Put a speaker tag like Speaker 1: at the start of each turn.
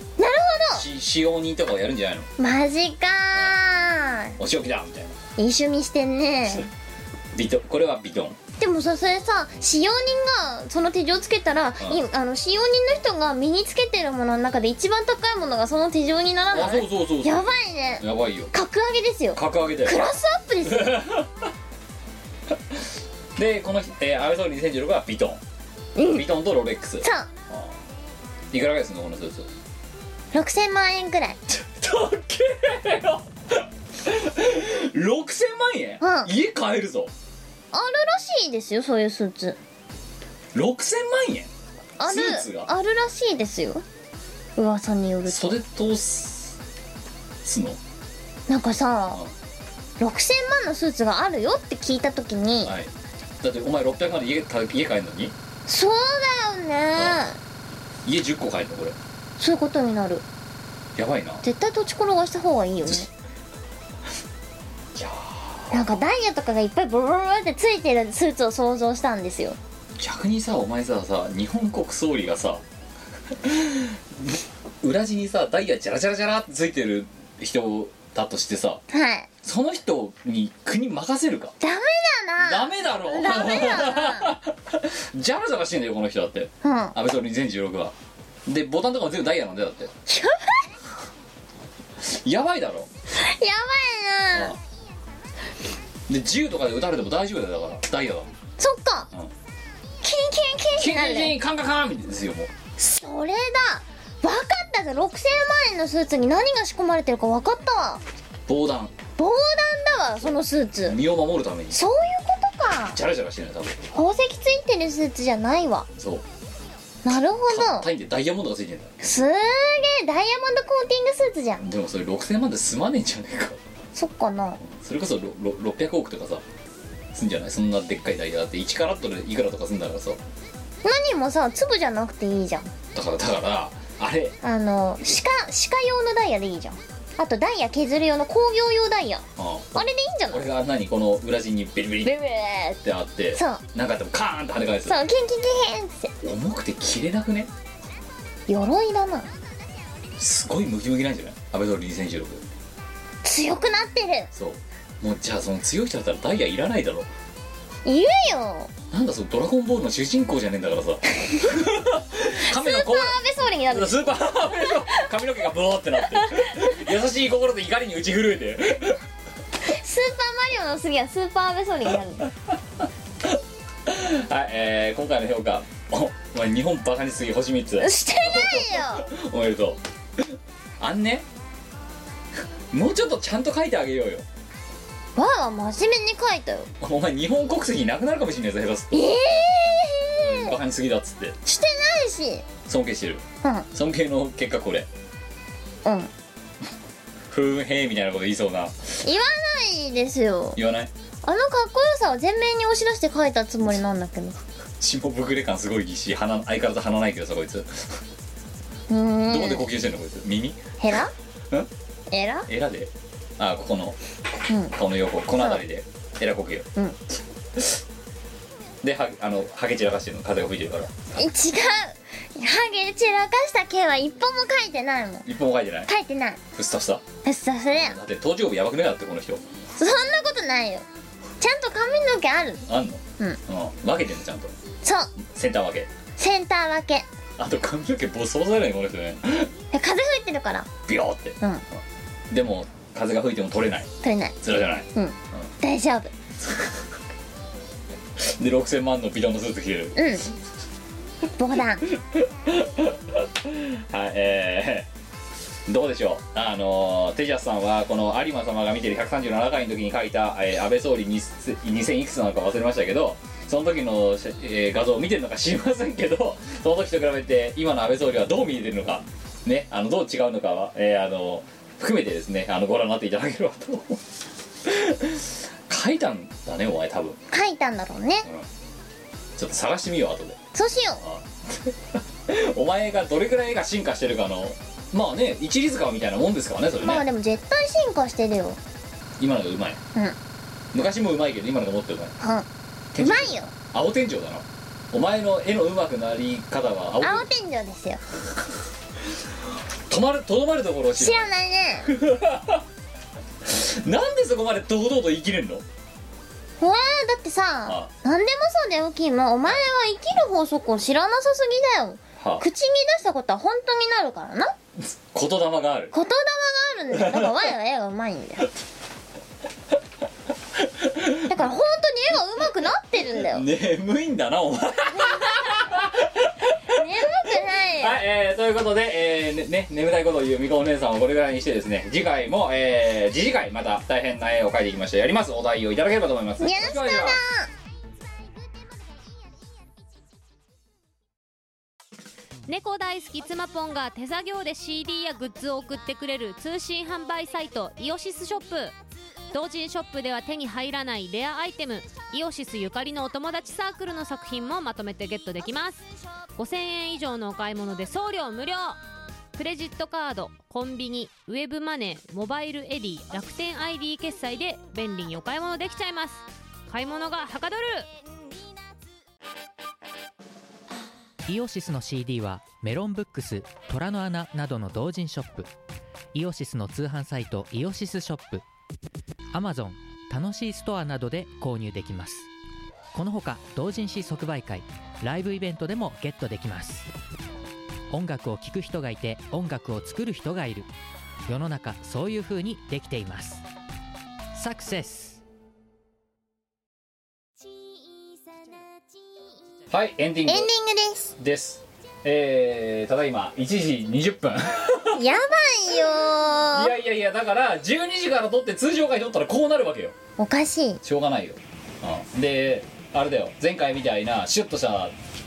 Speaker 1: ほど使用人とかをやるんじゃないの
Speaker 2: マジか
Speaker 1: お仕置きだみたいな
Speaker 2: ーいい趣味してんね
Speaker 1: ビトンこれはビトン
Speaker 2: でもさそれさ使用人がその手錠つけたら、
Speaker 1: うん
Speaker 2: いあの使用人の人が身につけてるものの中で一番高いものがその手錠になら
Speaker 1: あ
Speaker 2: な
Speaker 1: そう
Speaker 2: い
Speaker 1: そうそうそう
Speaker 2: やばいね
Speaker 1: やばいよ
Speaker 2: 格上げですよ
Speaker 1: 格上げだよ
Speaker 2: クラスアップですよ
Speaker 1: でこの、えー、安倍総理2016はビトン、ビトンとロレックス
Speaker 2: さあ
Speaker 1: あーいくらぐらいするのこのスーツ
Speaker 2: 6000万円くらい
Speaker 1: 高えよ6000万円、
Speaker 2: うん
Speaker 1: 家買えるぞ
Speaker 2: あるらしいですよそういうスーツ
Speaker 1: 6000万円
Speaker 2: ある
Speaker 1: スーツが
Speaker 2: あるらしいですよ噂によると
Speaker 1: 袖通すすの
Speaker 2: なんかさ6000万のスーツがあるよって聞いた時に、
Speaker 1: はいだってお前600万で家た家買えるのに
Speaker 2: そうだよね
Speaker 1: 家10個買えるのこれ
Speaker 2: そういうことになる
Speaker 1: やばいない
Speaker 2: 絶対土地転がした方がいいよね
Speaker 1: や
Speaker 2: なんかダイヤとかがいっぱいボロボロボロってついてるスーツを想像したんですよ
Speaker 1: 逆にさお前ささ日本国総理がさ 裏地にさダイヤジャラジャラジャラってついてる人だとしてさ
Speaker 2: はい
Speaker 1: その人に国任せるか
Speaker 2: ダメだ
Speaker 1: ダ
Speaker 2: な
Speaker 1: メだろ
Speaker 2: ダメだ
Speaker 1: ジャラジャラしてんだよこの人だって
Speaker 2: なうん
Speaker 1: 安 倍総理2016はでボタンとかも全部ダイヤなんだよだってやばいだろ
Speaker 2: やばいな
Speaker 1: で銃とかで撃たれても大丈夫だよだからダイヤだもん
Speaker 2: そっか、
Speaker 1: うん
Speaker 2: キンキンキ
Speaker 1: キ
Speaker 2: ンっ
Speaker 1: ン
Speaker 2: てな
Speaker 1: キン
Speaker 2: る
Speaker 1: キ
Speaker 2: ね
Speaker 1: ンカンカンカンみたいですよもう
Speaker 2: それだ分かったぞ6000万円のスーツに何が仕込まれてるか分かったわ
Speaker 1: 防弾
Speaker 2: 防弾だわそのスーツ
Speaker 1: 身を守るために
Speaker 2: そういうことか
Speaker 1: ジャラジャラしてんだよ多分
Speaker 2: 宝石ついてるスーツじゃないわ
Speaker 1: そう
Speaker 2: なるほど
Speaker 1: 単位でダイヤモンドがついてんだよ
Speaker 2: すーげえダイヤモンドコーティングスーツじゃん
Speaker 1: でもそれ6000万で済まねえんじゃねえか
Speaker 2: そっかな
Speaker 1: それこそろろ600億とかさすんじゃないそんなでっかいダイヤだって1カラットでいくらとかすんだからさ
Speaker 2: 何もさ粒じゃなくていいじゃん
Speaker 1: だからだからあれ
Speaker 2: あの鹿鹿用のダイヤでいいじゃんあとダイヤ削る用の工業用ダイヤ
Speaker 1: あ
Speaker 2: あれでいいんじゃない
Speaker 1: 俺が何この裏地にベリベリ
Speaker 2: ブ
Speaker 1: っ
Speaker 2: ブーって
Speaker 1: てあって
Speaker 2: そう
Speaker 1: なんかでもカーンって跳ね返す
Speaker 2: そうキンキンキンって
Speaker 1: 重くて切れなくね
Speaker 2: 鎧だな
Speaker 1: すごいムキムキなんじゃない安倍総理2016
Speaker 2: 強くなってる
Speaker 1: そうもうじゃあその強い人だったらダイヤいらないだろ
Speaker 2: いるよ
Speaker 1: なんだそのドラゴンボールの主人公じゃねえんだからさ神の甲羅
Speaker 2: 安倍総理になる
Speaker 1: スーパーハーフの髪の毛がブワーってなって優しい心と怒りに打ち震えて
Speaker 2: スーパーマリオの次はスーパー安倍総理になる
Speaker 1: はい、えー、今回の評価おお前日本バカにしすぎ星3つ
Speaker 2: してないよ
Speaker 1: おめでとうあんねもうちょっとちゃんと書いてあげようよ
Speaker 2: わあは真面目に書いたよ
Speaker 1: お前日本国籍なくなるかもしれないぞ下手す
Speaker 2: ええ
Speaker 1: るとバカにしすぎだっつって
Speaker 2: してないし
Speaker 1: 尊敬してる
Speaker 2: う
Speaker 1: 尊敬の結果これ
Speaker 2: んうん
Speaker 1: ふーんへーみたいなこと言いそうな
Speaker 2: 言わないですよ
Speaker 1: 言わない
Speaker 2: あのかっこよさを前面に押し出して書いたつもりなんだけどう
Speaker 1: 血もぶくれ感すごいし鼻相変わらず鼻ないけどさこいつ
Speaker 2: ーん
Speaker 1: どこで呼吸してんのこいつ耳
Speaker 2: ヘラ
Speaker 1: ん
Speaker 2: エラ
Speaker 1: エラであここの
Speaker 2: うん
Speaker 1: この横この辺りでエラ呼吸
Speaker 2: うん
Speaker 1: ではあのハゲ散らかしてるの風が吹いてるから
Speaker 2: え違うハゲ散らかした毛は一本も書いてないもん
Speaker 1: 一本も書いてない
Speaker 2: 書いてない
Speaker 1: ふっさふさ
Speaker 2: うっさそれ
Speaker 1: だって頭頂部やばくねえだってこの人
Speaker 2: そんなことないよちゃんと髪の毛ある
Speaker 1: あんの
Speaker 2: うん
Speaker 1: 分けてんのちゃんと
Speaker 2: そう
Speaker 1: 先端分け
Speaker 2: センター分け
Speaker 1: あと髪の毛暴走だよねこの人ね
Speaker 2: 風吹いてるから
Speaker 1: ビヨーって
Speaker 2: うん
Speaker 1: でも風が吹いても取れない
Speaker 2: 取れない
Speaker 1: ずらじゃない
Speaker 2: うん大丈夫
Speaker 1: で6000万のビロンのスーツ着てる
Speaker 2: うん防弾
Speaker 1: はいえー どうでしょうあのーテジャスさんはこの有馬様が見てる137回の時に書いた、えー安倍総理につ2000いくつなのか忘れましたけどその時の、えー画像を見てるのか知りませんけど その時と比べて今の安倍総理はどう見えてるのかねあのどう違うのかは、えーあの含めてですねあのご覧になっていただければと思う 書いたんだねお前多分、うん
Speaker 2: 書いたんだろうね
Speaker 1: ちょっと探してみよう後で
Speaker 2: そうしよ
Speaker 1: お前がどれくらい絵が進化してるかのまあね一里塚みたいなもんですからねそれ
Speaker 2: う
Speaker 1: ね、
Speaker 2: まあでも絶対進化してるよ
Speaker 1: 今のがうまい
Speaker 2: うん
Speaker 1: 昔もうまいけど今のがもっとうまい
Speaker 2: うんうまいよ
Speaker 1: 青天井だなお前の絵のうまくなり方は青
Speaker 2: 青天井ですよ
Speaker 1: 止まるとどまるところを知
Speaker 2: 知
Speaker 1: る
Speaker 2: らないね
Speaker 1: なんでそこまで堂々と生きれんの
Speaker 2: えー、だってさ
Speaker 1: あ
Speaker 2: 何でもそうだよキムお前は生きる法則を知らなさすぎだよ
Speaker 1: はあ
Speaker 2: 口に出したことは本当になるからな
Speaker 1: 言霊がある
Speaker 2: 言霊 があるんだよだからワイは絵がうまいんだよだから本当に絵がうまくなってるんだよ眠
Speaker 1: 眠いんだなお前はい
Speaker 2: くないよ
Speaker 1: えー、ということで、えーねね眠たいことを言うみこお姉さんをこれぐらいにしてですね次回も、えー、次次回また大変な絵を描いていきましょうやりますお題をいただければと思います
Speaker 2: よろしくな
Speaker 1: お願いします
Speaker 3: 猫大好き妻ぽんが手作業で CD やグッズを送ってくれる通信販売サイトイオシスショップ同人ショップでは手に入らないレアアイテムイオシスゆかりのお友達サークルの作品もまとめてゲットできます5000円以上のお買い物で送料無料クレジットカードコンビニウェブマネーモバイルエディ楽天 ID 決済で便利にお買い物できちゃいます買い物がはかどる
Speaker 4: イオシスの CD はメロンブックス虎の穴などの同人ショップイオシスの通販サイトイオシスショップ Amazon 楽しいストアなどで購入できますこのほか同人誌即売会ライブイベントでもゲットできます音楽を聴く人がいて音楽を作る人がいる世の中そういう風にできていますサクセス
Speaker 1: はいエンディング
Speaker 2: エンディングです
Speaker 1: ですえー、ただいま1時20分
Speaker 2: やばい
Speaker 1: い
Speaker 2: よ
Speaker 1: やいやいやだから12時から撮って通常回撮ったらこうなるわけよ
Speaker 2: おかしい
Speaker 1: しょうがないよ、うん、であれだよ前回みたいなシュッとした